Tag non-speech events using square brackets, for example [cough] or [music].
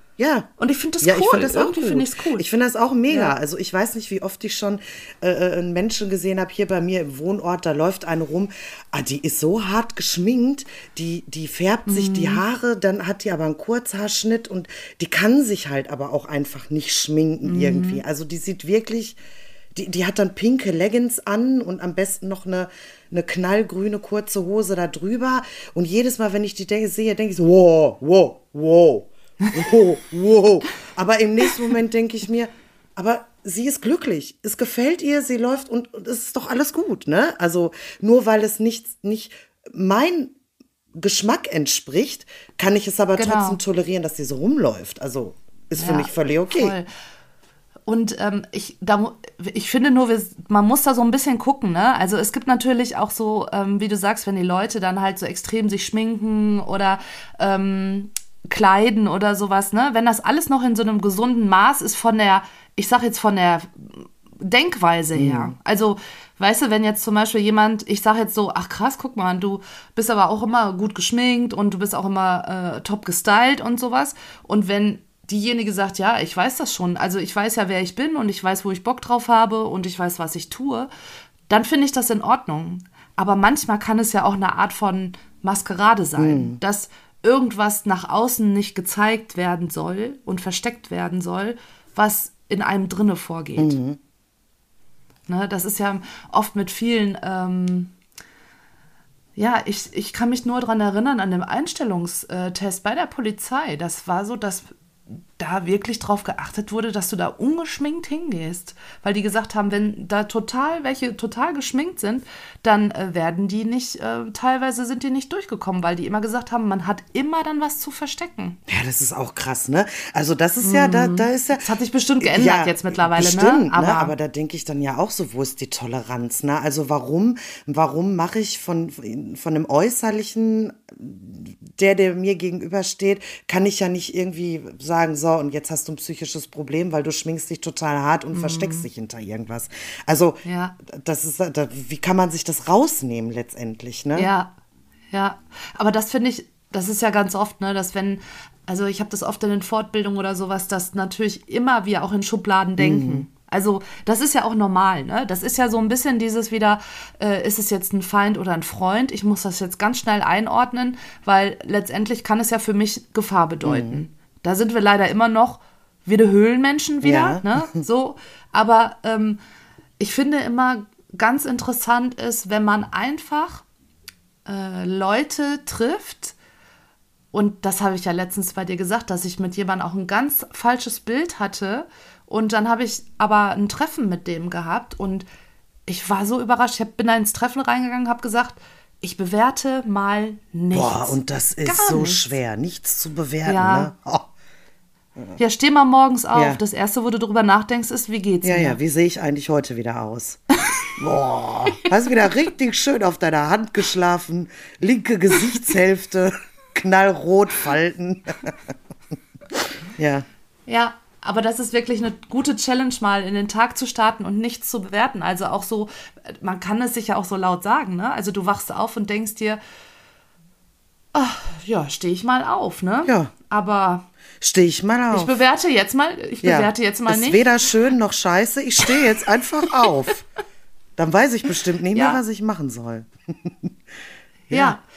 Und ich finde das ja, cool. Ich find das Irgendwie finde ich es cool. Ich finde das auch mega. Ja. Also ich weiß nicht, wie oft ich schon äh, äh, einen Menschen gesehen habe hier bei mir im Wohnort. Da läuft eine rum. Ah, die ist so hart geschminkt. Die, die färbt sich die Mhm. Haare, dann hat die aber einen Kurzhaarschnitt und die kann sich halt aber auch einfach nicht schminken Mhm. irgendwie. Also die sieht wirklich. Die, die hat dann pinke Leggings an und am besten noch eine, eine knallgrüne kurze Hose da drüber. Und jedes Mal, wenn ich die denke, sehe, denke ich so, wow, wow, wow. Wow, wow. Aber im nächsten Moment denke ich mir, aber sie ist glücklich. Es gefällt ihr, sie läuft und, und es ist doch alles gut, ne? Also nur weil es nicht, nicht mein Geschmack entspricht, kann ich es aber Genau. trotzdem tolerieren, dass sie so rumläuft. Also ist für Ja, mich völlig okay. voll. Und ähm, ich, da, ich finde nur, wir, man muss da so ein bisschen gucken, ne? Also es gibt natürlich auch so, ähm, wie du sagst, wenn die Leute dann halt so extrem sich schminken oder ähm, kleiden oder sowas, ne? Wenn das alles noch in so einem gesunden Maß ist von der, ich sag jetzt von der Denkweise her. Also, weißt du, wenn jetzt zum Beispiel jemand, ich sag jetzt so, ach krass, guck mal, du bist aber auch immer gut geschminkt und du bist auch immer äh, top gestylt und sowas. Und wenn diejenige sagt, ja, ich weiß das schon, also ich weiß ja, wer ich bin und ich weiß, wo ich Bock drauf habe und ich weiß, was ich tue, dann finde ich das in Ordnung. Aber manchmal kann es ja auch eine Art von Maskerade sein, dass irgendwas nach außen nicht gezeigt werden soll und versteckt werden soll, was in einem drinne vorgeht. Ne, das ist ja oft mit vielen, ähm, ja, ich, ich kann mich nur daran erinnern, an dem Einstellungstest bei der Polizei. Das war so, dass da wirklich drauf geachtet wurde, dass du da ungeschminkt hingehst. Weil die gesagt haben, wenn da total welche total geschminkt sind, dann äh, werden die nicht, äh, teilweise sind die nicht durchgekommen, weil die immer gesagt haben, man hat immer dann was zu verstecken. Ja, das ist auch krass, ne? Also das ist ja, da, da ist ja. Das hat sich bestimmt geändert jetzt mittlerweile, bestimmt, ne? Aber, ne? Aber da denke ich dann ja auch so, wo ist die Toleranz, ne? Also warum, warum mache ich von, von dem Äußerlichen, der, der mir gegenübersteht, kann ich ja nicht irgendwie sagen, so, und jetzt hast du ein psychisches Problem, weil du schminkst dich total hart und versteckst dich hinter irgendwas. Also, Mhm. Ja. das ist, da, wie kann man sich das rausnehmen letztendlich, ne? Ja, ja. Aber das finde ich, das ist ja ganz oft, ne, dass wenn, also ich habe das oft in den Fortbildungen oder sowas, dass natürlich immer wir auch in Schubladen denken. Also das ist ja auch normal, ne? Das ist ja so ein bisschen dieses wieder, äh, ist es jetzt ein Feind oder ein Freund? Ich muss das jetzt ganz schnell einordnen, weil letztendlich kann es ja für mich Gefahr bedeuten. Da sind wir leider immer noch wieder Höhlenmenschen wieder, Ja. ne? [laughs] So. Aber ähm, ich finde immer ganz interessant ist, wenn man einfach äh, Leute trifft, und das habe ich ja letztens bei dir gesagt, dass ich mit jemandem auch ein ganz falsches Bild hatte. Und dann habe ich aber ein Treffen mit dem gehabt und ich war so überrascht. Ich hab, bin da ins Treffen reingegangen, habe gesagt, ich bewerte mal nichts. Boah, und das ist Gar so nichts. schwer, nichts zu bewerten, Ja. ne? Oh. Ja, steh mal morgens auf. Ja. Das Erste, wo du drüber nachdenkst, ist, wie geht's Ja, mir? ja, wie sehe ich eigentlich heute wieder aus? Boah, hast wieder richtig schön auf deiner Hand geschlafen, linke Gesichtshälfte, [laughs] knallrot Falten. ja, Ja, aber das ist wirklich eine gute Challenge, mal in den Tag zu starten und nichts zu bewerten. Also auch so, man kann es sich ja auch so laut sagen, ne? Also du wachst auf und denkst dir, ach, ja, stehe ich mal auf, ne? Ja. Aber stehe ich mal auf. ich bewerte jetzt mal, ich ja. bewerte jetzt mal ist nicht. weder schön noch scheiße, ich stehe jetzt einfach [laughs] auf. Dann weiß ich bestimmt nicht mehr, Ja. was ich machen soll. [laughs] Ja.